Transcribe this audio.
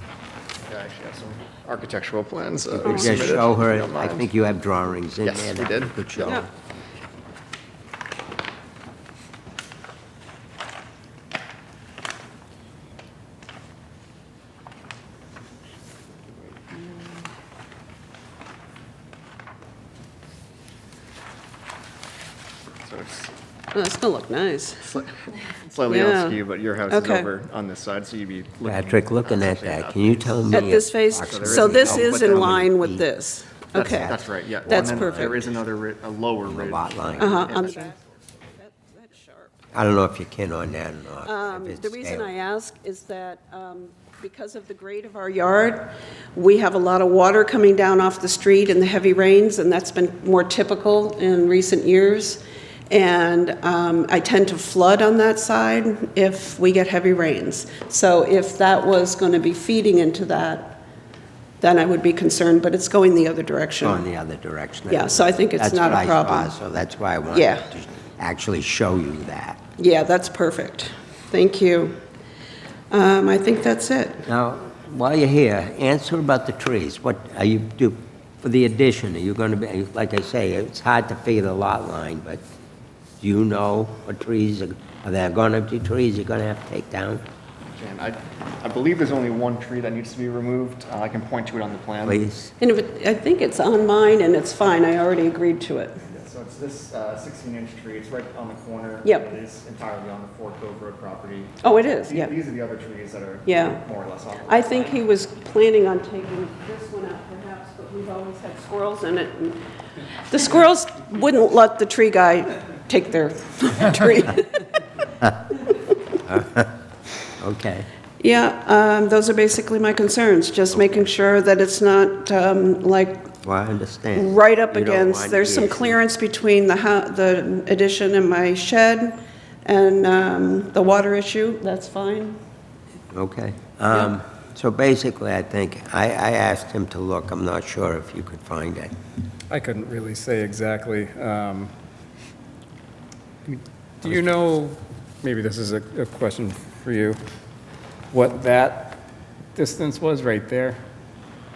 I actually have some architectural plans. uh, Could you submitted, if show you her, don't I mind. think you have drawings in there. Yes, we that did. Could show. her. So it's Oh, that's gonna look nice. sli- Slightly Yeah. on skew, but your house is Okay. over on this side, so you'd be looking. Patrick, looking at that, can you tell me? At this phase, approximately so this is how in many line with feet this. That's- Okay. That's right, yeah. Well, That's and then uh, There perfect. is another, ri- a lower the ridge. lot line? Uh-huh, on the back. I don't know if you can on that or not. if Um, it's The reason there. I ask is that um, because of the grade of our yard, we have a lot of water coming down off the street in the heavy rains, and that's been more typical in recent years. And um, I tend to flood on that side if we get heavy rains. So if that was going to be feeding into that, then I would be concerned, but it's going the other direction. Go in the other direction. Yeah, so I think it's That's not a what I problem. saw, So that's why I wanted Yeah. to actually show you that. Yeah, that's perfect. Thank you. Um, I think that's it. Now, while you're here, answer about the trees. What are you do, for the addition, are you going to be, like I say, it's hard to figure the lot line, but do you know what trees, are are there going to be trees you're going to have to take down? And I, I believe there's only one tree that needs to be removed. Uh, I can point to it on the plan. Please? And if it, I think it's on mine, and it's fine, I already agreed to it. Yeah, So it's this uh, sixteen-inch tree, it's right on the corner. Yep. It is entirely on the Fort Cove Road property. Oh, it is, The- yeah. These are the other trees that are Yeah. more or less off. I think he was planning on taking this one out perhaps, but we've always had squirrels in it. and The squirrels wouldn't let the tree guy take their tree. Okay. Yeah, um, those are basically my concerns, just making sure that it's not, um, like, Well, I understand. right up You don't against, want there's some issues. clearance between the hou- the addition and my shed, and, um, the water issue, that's fine. Okay. Um, So basically, I think, I, I asked him to look, I'm not sure if you could find it. I couldn't really say exactly. um, Do you know, maybe this is a a question for you, what that distance was right there?